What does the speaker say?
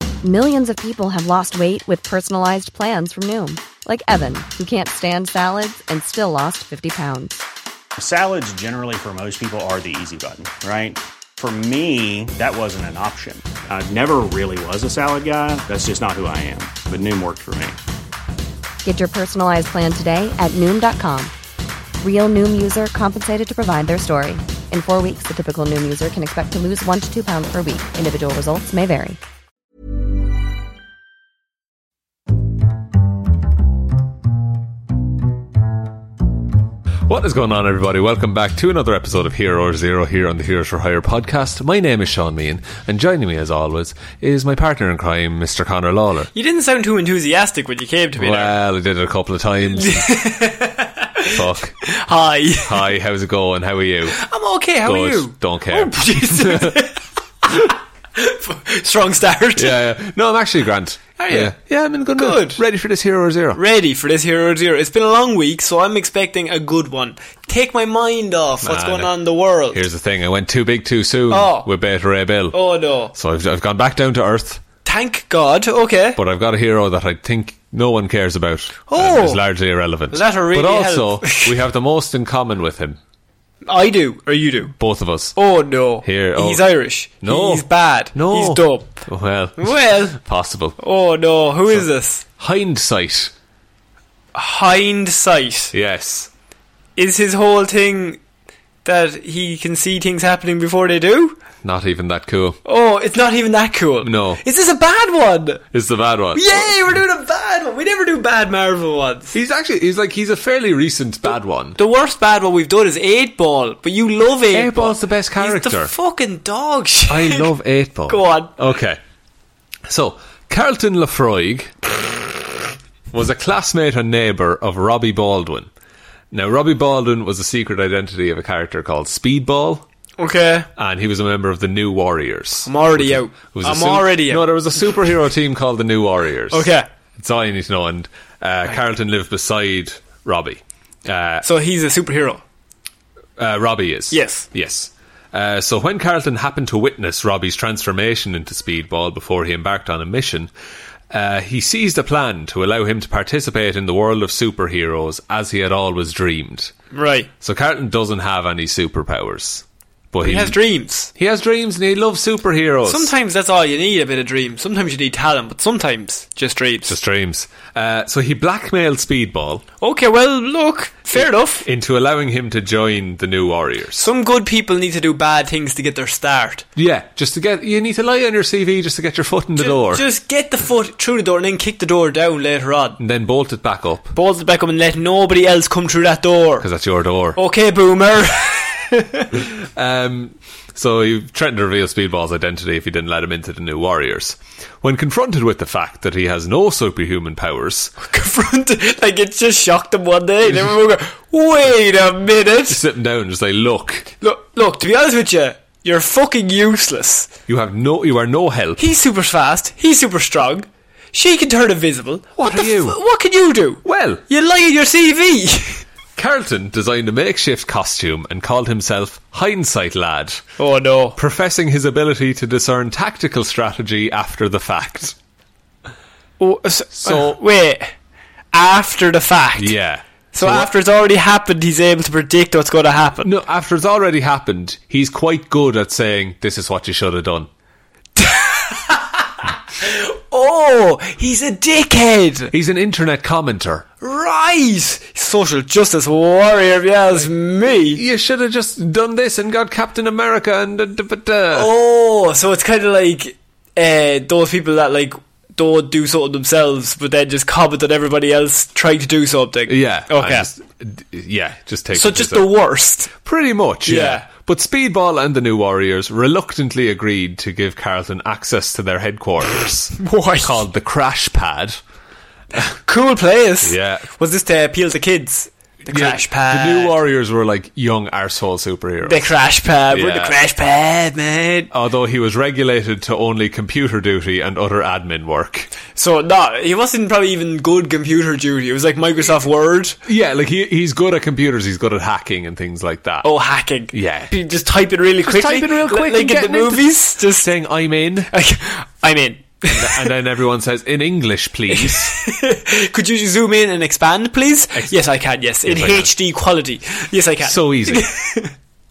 Millions of people have lost weight with personalized plans from Noom, like Evan, who can't stand salads and still lost 50 pounds. Salads, generally, for most people, are the easy button, right? For me, that wasn't an option. I never really was a salad guy. That's just not who I am. But Noom worked for me. Get your personalized plan today at Noom.com. Real Noom user compensated to provide their story. In four weeks, the typical Noom user can expect to lose one to two pounds per week. Individual results may vary. What is going on, everybody? Welcome back to another episode of Hero or Zero here on the Heroes for Hire podcast. My name is Sean Meehan, and joining me, as always, is my partner in crime, Mr. Connor Lawler. You didn't sound too enthusiastic when you came to me there. Well, I did it a couple of times. Fuck. Hi. Hi, how's it going? How are you? I'm okay, how Good. are you? Don't care. Oh, Jesus. Strong start. Yeah, yeah. No, I'm actually Grant. Are you? Yeah, yeah I'm in good. mood. Good. Ready for this Hero or Zero? Ready for this Hero Zero. It's been a long week, so I'm expecting a good one. Take my mind off what's Nah, going no. on in the world. Here's the thing. I went too big too soon Oh. with Beta Ray Bill. oh no. So I've, I've gone back down to earth, Thank God. Okay. but I've got a hero that I think no one cares about. Oh. is largely irrelevant. That'll really but also, help. we have the most in common with him, I do, or you do. both of us. Oh no. Here, oh. He's Irish. No. He's bad. No. He's dumb. Well, Well. possible. Oh no. Who is this? Hindsight. Hindsight. Yes. Is his whole thing that he can see things happening before they do? Not even that cool. Oh, it's not even that cool. No. Is this a bad one? It's the bad one. Yay, we're doing a bad one. We never do bad Marvel ones. He's actually, he's like, he's a fairly recent bad one. The worst bad one we've done is 8 Ball, but you love 8 Eight Ball's the best He's character. the fucking dog shit. I love 8 Ball. Go on. Okay. So, Carlton Lafroig was a classmate and neighbour of Robbie Baldwin. Now, Robbie Baldwin was a secret identity of a character called Speedball, Okay. and he was a member of the New Warriors. I'm already out. It was a I'm su- already out. No, there was a superhero team called the New Warriors. Okay. That's all you need to know. And uh, Carlton lived beside Robbie. Uh, So he's a superhero. uh, Robbie is. Yes. Yes. Uh, so when Carlton happened to witness Robbie's transformation into Speedball before he embarked on a mission, uh, he seized a plan to allow him to participate in the world of superheroes as he had always dreamed. Right. So Carlton doesn't have any superpowers, but he, He has dreams. He has dreams and he loves superheroes. Sometimes that's all you need, a bit of dreams. Sometimes you need talent, but sometimes just dreams. just dreams. Uh, so he blackmailed Speedball okay, well, look, fair enough. into allowing him to join the New Warriors. Some good people need to do bad things to get their start. yeah, just to get you need to lie on your CV just to get your foot in the Ju- door, Just get the foot through the door and then kick the door down later on. and then bolt it back up Balls it back up and let nobody else come through that door. because that's your door. Okay, boomer. Um, so he threatened to reveal Speedball's identity if he didn't let him into the New Warriors. When confronted with the fact that he has no superhuman powers, Confronted. Like, it just shocked them one day. They were going, wait a minute. sitting down and say, "Look, Look, look, to be honest with you, you're fucking useless. you have no, you are no help." He's super fast. He's super strong. She can turn invisible. What the are you? F- what can you do? Well, You lie in your CV. Carlton designed a makeshift costume and called himself Hindsight Lad. oh no. professing his ability to discern tactical strategy after the fact. Oh, so, So- wait. After the fact. Yeah. So, after it's already happened, he's able to predict what's going to happen. No, after it's already happened, he's quite good at saying, this is what you should have done. Oh, he's a dickhead. He's an internet commenter. Right. Social justice warrior, if you ask me. You should have just done this and got Captain America and. da- da- da- da. Oh, so it's kind of like uh, those people that like don't do something themselves, but then just comment on everybody else trying to do something. Yeah. I Okay. just- d- yeah, just take so the just piss out. the worst. Pretty much, yeah. Yeah. But Speedball and the New Warriors reluctantly agreed to give Carlton access to their headquarters, Why? called the Crash Pad. Cool place. Yeah. Was this to appeal to kids? The Yeah, crash pad. The New Warriors were like young arsehole superheroes. The crash pad. We're the Yeah. crash pad, man. Although he was regulated to only computer duty and other admin work. So no, he wasn't probably even good computer duty. It was like Microsoft Word. Yeah, like he, he's good at computers, he's good at hacking and things like that. Oh, hacking. Yeah. You just type it really quickly. type it real li- quick and like in get the into- movies. just saying I'm in. Like, I'm in. and then everyone says, in English, please. Could you zoom in and expand, please? yes, I can. Yes, in I can. HD quality. Yes, I can. so easy.